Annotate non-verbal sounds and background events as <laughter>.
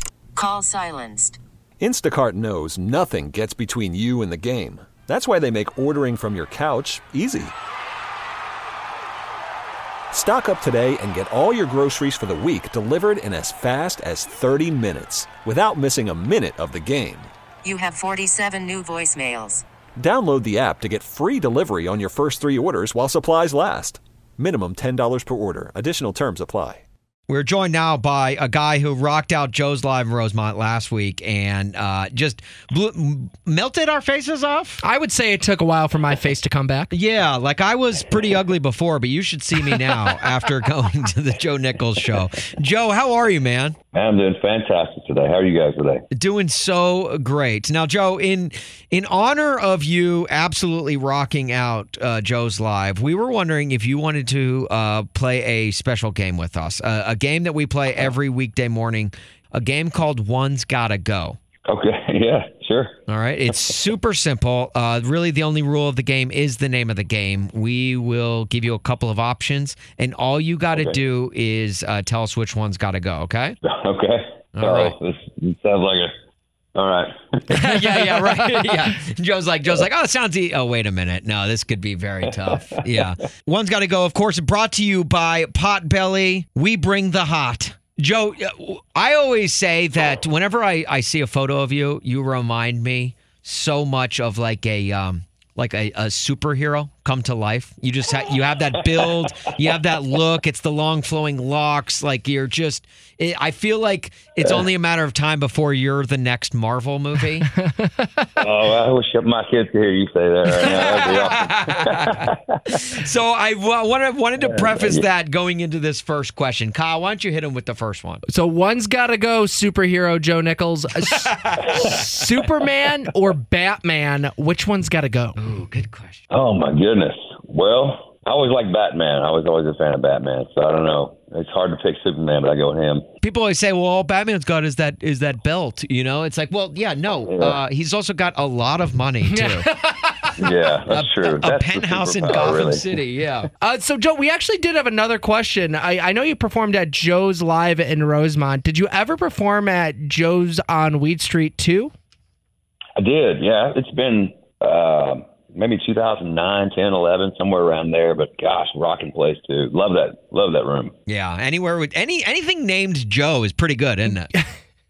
Call silenced. Instacart knows nothing gets between you and the game. That's why they make ordering from your couch easy. Stock up today and get all your groceries for the week delivered in as fast as 30 minutes without missing a minute of the game. You have 47 new voicemails. Download the app to get free delivery on your first three orders while supplies last. Minimum $10 per order. Additional terms apply. We're joined now by a guy who rocked out Joe's Live in Rosemont last week and uh, just blew, melted our faces off. I would say it took a while for my face to come back. Yeah, like I was pretty ugly before, but you should see me now <laughs> after going to the Joe Nichols show. Joe, how are you, man? I'm doing fantastic today. How are you guys today? Doing so great. Now, Joe, in in honor of you absolutely rocking out uh, Joe's live, we were wondering if you wanted to uh, play a special game with us, uh, a game that we play every weekday morning, a game called One's Gotta Go. Okay, <laughs> yeah, sure. All right. It's super simple. Uh, really, the only rule of the game is the name of the game. We will give you a couple of options, and all you got to Okay. do is uh, tell us which one's got to go, okay? <laughs> Okay. All Oh, right. This, this sounds like a. All right. <laughs> yeah, yeah, right. yeah. Joe's like, Joe's like, oh, it sounds. E- oh, wait a minute. No, this could be very tough. Yeah. One's got to go. Of course, brought to you by Potbelly. We bring the hot. Joe, uh, I always say that whenever I, I see a photo of you, you remind me so much of like a um like a, a superhero come to life. You just ha- you have that build, you have that look. It's the long flowing locks. Like you're just. It, I feel like it's only a matter of time before you're the next Marvel movie. <laughs> oh, I wish my kids could hear you say that right now. That'd be awesome. <laughs> so I w- wanted wanted to preface that going into this first question. Kyle, why don't you hit him with the first one? So one's got to go superhero Joe Nichols. <laughs> S- Superman or Batman? Which one's got to go? Ooh, good question. Oh my goodness. Well, I always like Batman. I was always a fan of Batman, so I don't know. It's hard to pick Superman, but I go with him. People always say, "Well, all Batman's got is that is that belt." You know, it's like, well, yeah, no. Uh, he's also got a lot of money <laughs> too. Yeah, that's true. a That's penthouse in Gotham really. City. Yeah. <laughs> Uh, so Joe, we actually did have another question. I, I know you performed at Joe's Live in Rosemont. Did you ever perform at Joe's on Weed Street too? I did. Yeah, it's been uh, maybe 2009, 10, 11, somewhere around there. But gosh, rocking place too. Love that. Love that room. Yeah. Anywhere with any anything named Joe is pretty good, isn't it? <laughs>